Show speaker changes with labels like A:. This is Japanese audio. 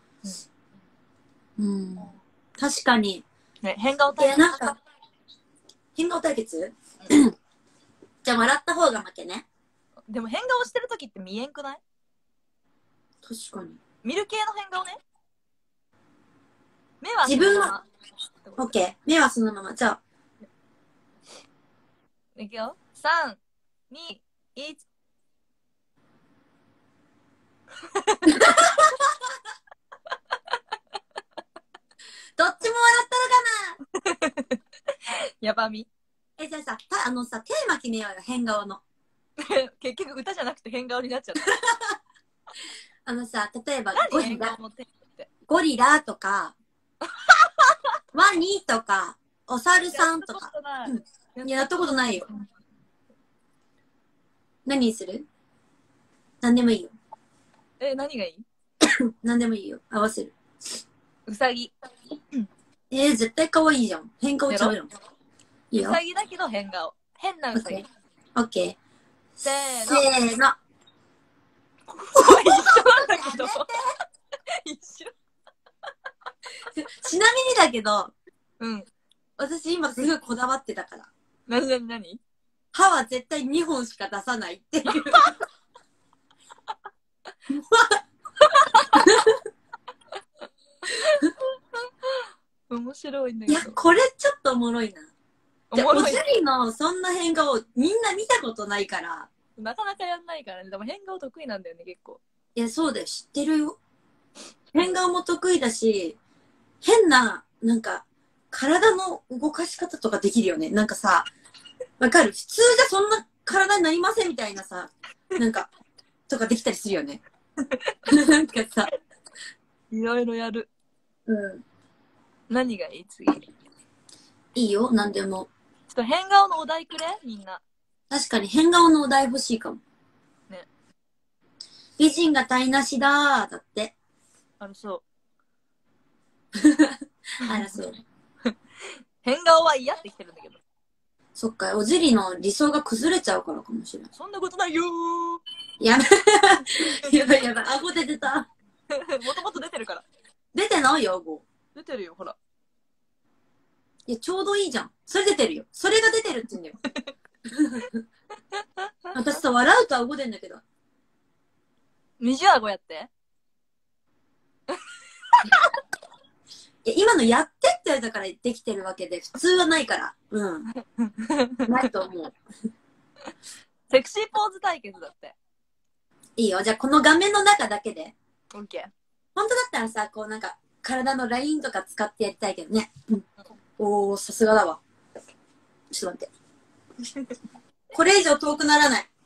A: うん。確かに。
B: ね、変顔
A: え、
B: 対
A: なんか、変顔対決？じゃあ笑った方が負けね。
B: でも変顔してる時って見えんくない？
A: 確かに。
B: 見る系の変顔ね。目は
A: 自分は
B: は。
A: オッケー。目はそのまま。じゃあ、
B: いくよ。3、2、1。
A: どっちも笑ったのかな？
B: やばみ。
A: え、じゃあさ、たあのさ、テーマ決めようよ。変顔の。
B: 結局歌じゃなくて変顔になっちゃった。
A: あのさ、例えば、ゴ
B: 何
A: リラ。ゴリラとか、ワニとか、お猿さんとか。
B: い
A: や、やったことないよ。何にする？何でもいいよ。
B: え、何がいい？
A: 何でもいいよ。合わせる。
B: うさぎ。
A: えー、絶対可愛いじゃん。変顔ちゃうよ。いいうよ
B: さ。ぎだけど変顔。変なうさぎ。
A: オッケー。
B: せー
A: せ
B: の。
A: ーの。
B: 一緒なんだけど。一緒。
A: ちなみにだけど、
B: うん。
A: 私今すごいこだわってたから。
B: なになになに
A: 歯は絶対2本しか出さないっていう。
B: 面白いんだ
A: いや。これちょっとおもろいな。じゃあ、お
B: おもろい
A: じ。りのそんな変顔みんな見たことないから。
B: なかなかやんないからね。でも変顔得意なんだよね、結構。
A: いや、そうだよ。知ってるよ。変顔も得意だし、変な、なんか、体の動かし方とかできるよね。なんかさ、わかる？普通じゃそんな体になりませんみたいなさ、なんか、とかできたりするよね。なんかさ、
B: いろいろやる。
A: うん。
B: 何がいい？次。ちょ
A: いいよ、なんでも。
B: っと変顔のお題くれ？みんな。
A: 確かに変顔のお題欲しいかも。
B: ね。
A: 美人が台無しだー、だって。
B: あの、そう。
A: あら、そう。
B: 変顔は嫌ってきてるんだけど。
A: そっか、おじりの理想が崩れちゃうからかもしれない。
B: そんなことないよー。
A: やめ、やばいやばい、顎出てた。
B: もともと出てるから。
A: 出てないよ、顎。
B: 出てるよ、ほら。
A: いや、ちょうどいいじゃん。それ出てるよ。それが出てるって言うんだよ。私さ、笑うと顎出んだけど。
B: 二重顎やって。
A: いや、今のやってって言われたからできてるわけで、普通はないから。うん。ないと思う。
B: セクシーポーズ対決だって。
A: いいよ。じゃあ、この画面の中だけで。
B: オッケー。
A: 本当だったらさ、こうなんか、体のラインとか使ってやりたいけどね。うん。おー、さすがだわ。ちょっと待って。これ以上遠くならない。